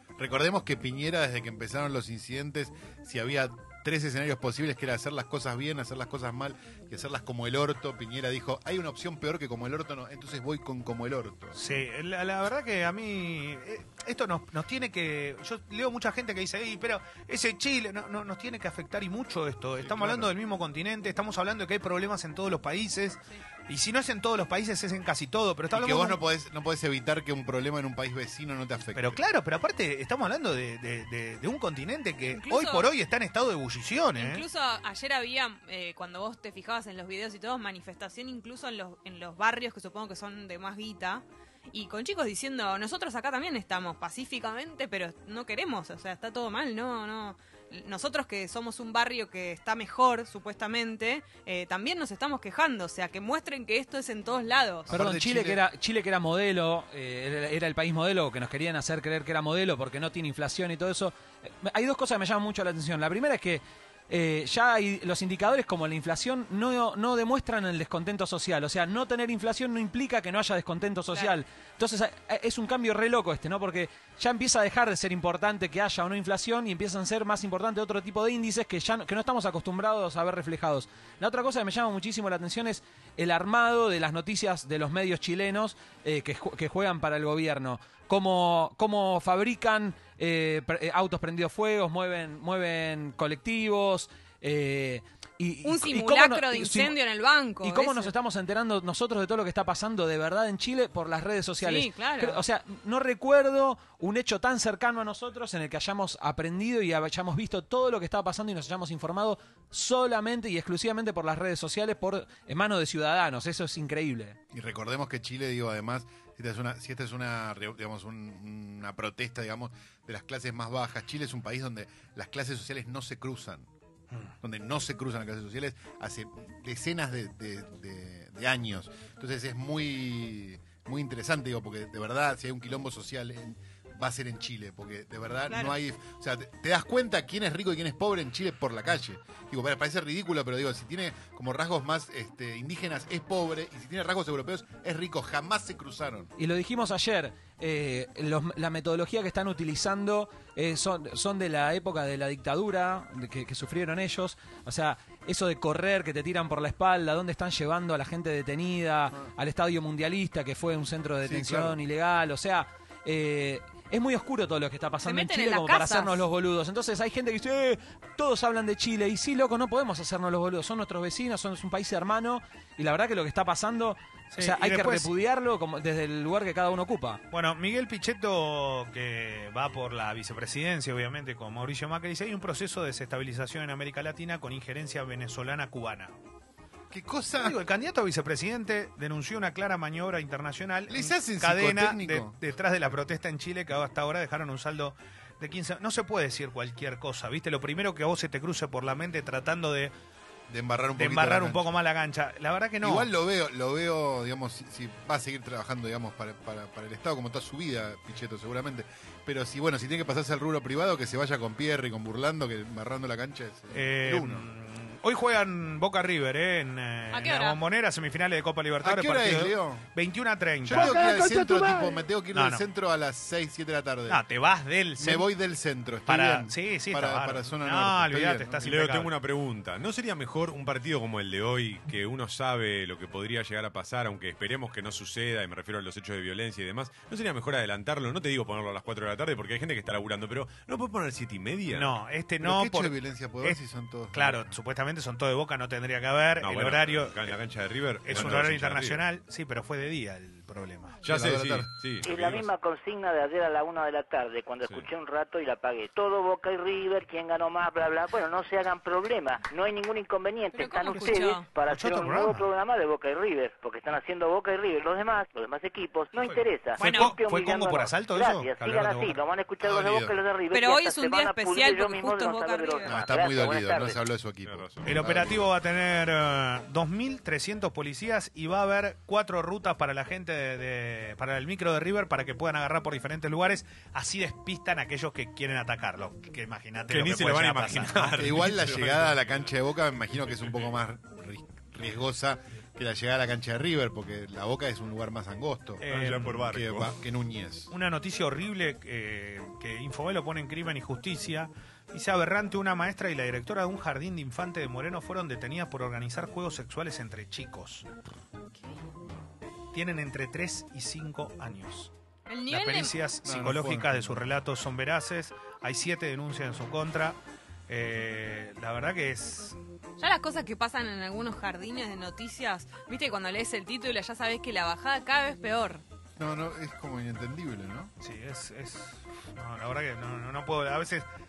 Recordemos que Piñera, desde que empezaron los incidentes, si había tres escenarios posibles, que era hacer las cosas bien, hacer las cosas mal y hacerlas como el orto, Piñera dijo, hay una opción peor que como el orto, no, entonces voy con como el orto. Sí, la, la verdad que a mí eh, esto nos, nos tiene que... Yo leo mucha gente que dice, "Ey, pero ese Chile no, no- nos tiene que afectar y mucho esto. estamos hablando del mismo continente, estamos hablando de que hay problemas en todos los países. Y si no es en todos los países, es en casi todo. Pero está Y que hablando vos de un- no podés, no podés evitar que un problema en un país vecino no te afecte. Pero claro, pero aparte estamos hablando de, de- de- de un continente que Incluso- hoy por hoy está en estado de ebullición. ¿eh? Incluso ayer había, eh, cuando vos te fijabas en los videos y todo, manifestación incluso en los, en los barrios que supongo que son de más guita. Y con chicos diciendo, nosotros acá también estamos pacíficamente, pero no queremos, o sea, está todo mal, no, no. Nosotros que somos un barrio que está mejor, supuestamente, eh, también nos estamos quejando, o sea, que muestren que esto es en todos lados. Perdón, Chile, que era Chile que era modelo, eh, era- era el país modelo que nos querían hacer creer que era modelo porque no tiene inflación y todo eso. Eh, Hay dos cosas que me llaman mucho la atención. La primera es que eh, ya hay- los indicadores como la inflación no, no demuestran el descontento social. O sea, no tener inflación no implica que no haya descontento social. Entonces a- a- es un cambio re loco este, ¿no? Porque ya empieza a dejar de ser importante que haya o no inflación y empiezan a ser más importante otro tipo de índices que ya no, que no estamos acostumbrados a ver reflejados. La otra cosa que me llama muchísimo la atención es el armado de las noticias de los medios chilenos eh, que, ju- que juegan para el gobierno. Cómo, cómo fabrican eh, pre- eh, autos prendidos fuegos, mueven, mueven colectivos. eh, Un y, y- y cómo no- simulacro de y simu- incendio en el banco. ¿Y cómo ese. nos estamos enterando nosotros de todo lo que está pasando de verdad en Chile por las redes sociales? Sí, claro. Creo- O sea, no recuerdo un hecho tan cercano a nosotros en el que hayamos aprendido y hayamos visto todo lo que estaba pasando y nos hayamos informado solamente y exclusivamente por las redes sociales, por en manos de ciudadanos. Eso es increíble. Y recordemos que Chile, digo, además, si esta es una, si esta es una reu- digamos, un- una protesta, digamos, de las clases más bajas, Chile es un país donde las clases sociales no se cruzan. Donde no se cruzan las clases sociales hace decenas de, de- de- de años. Entonces es muy, muy interesante, digo, porque de verdad, si hay un quilombo social, en- va a ser en Chile, porque de verdad Claro. no hay. O sea, te, te das cuenta quién es rico y quién es pobre en Chile por la calle. Digo, para- parece ridículo, pero digo, si tiene como rasgos más este, indígenas es pobre y si tiene rasgos europeos es rico. Jamás se cruzaron. Y lo dijimos ayer, eh, los- la metodología que están utilizando eh, son, son de la época de la dictadura de que, que sufrieron ellos. O sea, eso de correr, que te tiran por la espalda, dónde están llevando a la gente detenida, al estadio mundialista, que fue un centro de Ah. Sí, detención claro. ilegal. O sea, eh, es muy oscuro todo lo que está pasando en meten Chile en las como para casas. hacernos los boludos. Entonces hay gente que dice, "Eh, todos hablan de Chile. Y sí, loco, no podemos hacernos los boludos. Son nuestros vecinos, son, es un país hermano. Y la verdad que lo que está pasando, Sí, o sea, y hay después- que repudiarlo como desde el lugar que cada uno ocupa. Bueno, Miguel Pichetto, que va por la vicepresidencia, obviamente, con Mauricio Macri, dice, hay un proceso de desestabilización en América Latina con injerencia venezolana-cubana. ¿Qué cosa? Digo, el candidato a vicepresidente denunció una clara maniobra internacional ¿Les en hacen cadena psicotécnico? de- detrás de la protesta en Chile que hasta ahora dejaron un saldo de 15... No se puede decir cualquier cosa, ¿viste? Lo primero que a vos se te cruce por la mente tratando de, De embarrar un de poquito embarrar la un poco más la cancha. La verdad que no. Igual lo veo, lo veo, digamos, si, si va a seguir trabajando, digamos, para, para- para el Estado, como toda su vida, Pichetto, seguramente. Pero si, bueno, si tiene que pasarse al rubro privado, que se vaya con Pierre y con Burlando, que embarrando la cancha es eh, Eh, el uno. Hoy juegan Boca River eh, en, eh, ¿A qué en la hora? Bombonera, semifinales de Copa ¿A Libertadores. qué hora partido es, Leo? 21 a 30. Yo tengo que ir al centro, tipo, me tengo que ir No, al no. centro a las 6, 7 de la tarde. No, te vas del Me centro. voy del centro, estoy Para- bien. sí, sí, está para, bárbaro. para zona No, norte. estoy olvidate, bien. estás Leo, tengo una pregunta. ¿No sería mejor un partido como el de hoy, que uno sabe lo que podría llegar a pasar, aunque esperemos que no suceda, y me refiero a los hechos de violencia y demás? ¿No sería mejor adelantarlo? No te digo ponerlo a las 4 de la tarde, porque hay gente que está laburando, pero ¿no puedes poner 7 y media? No, este Pero no. ¿Qué hecho por- de violencia puede haber es- si son todos? Claro, supuestamente son todo de Boca, no tendría que haber. No, el bueno, horario acá En la cancha de River. es bueno, un los horario hinchas de River. internacional. Sí, pero fue de día el problema. Ya sé, sí, sí. Y la misma consigna de ayer a la una de la tarde, cuando escuché un rato y la apagué. Todo Boca y River, quién ganó más, bla, bla. Bueno, no se hagan problema, no hay ningún inconveniente. Están ¿cómo ustedes escuchó? para Escuchó hacer un otro nuevo programa de Boca y River, porque están haciendo Boca y River. Los demás, los demás equipos, no interesa. ¿Fue No co- esté fue humillando Congo por a nos. asalto eso? Gracias, Que sigan hablaron de así, Boca. lo van a escuchar Está los de Boca y dolido. los de River. Pero y hoy hasta es se un van día a pudrir especial yo porque mismo de justo los Boca saberes. River. No, está muy Abrazo, buenas dolido, no tardes. se habló de su equipo. El operativo va a tener eh, 2.300 policías y va a haber cuatro rutas para la gente, de, de- para el micro de River, para que puedan agarrar por diferentes lugares. Así despistan a aquellos que quieren atacarlo. Que imagínate. Que ni se lo puede van a llegar imaginar. pasar. Que igual la llegada a la cancha de Boca me imagino que es un poco más ri- riesgosa que la llegada a la cancha de River, porque la Boca es un lugar más angosto Eh, Ya por barco. que, va- que Núñez. una noticia horrible eh, que Infobel lo pone en crimen y justicia. Dice aberrante, una maestra y la directora de un jardín de infante de Moreno fueron detenidas por organizar juegos sexuales entre chicos. Tienen entre 3 y 5 años. El Las nivel de- pericias No, no psicológicas fueron. de sus relatos son veraces. Hay siete denuncias en su contra. Eh, la verdad que es... Ya las cosas que pasan en algunos jardines de noticias, viste, cuando lees el título ya sabes que la bajada cada vez peor. No, no, es como inentendible, ¿no? Sí, es... es- no, la verdad que no, no- no puedo... A veces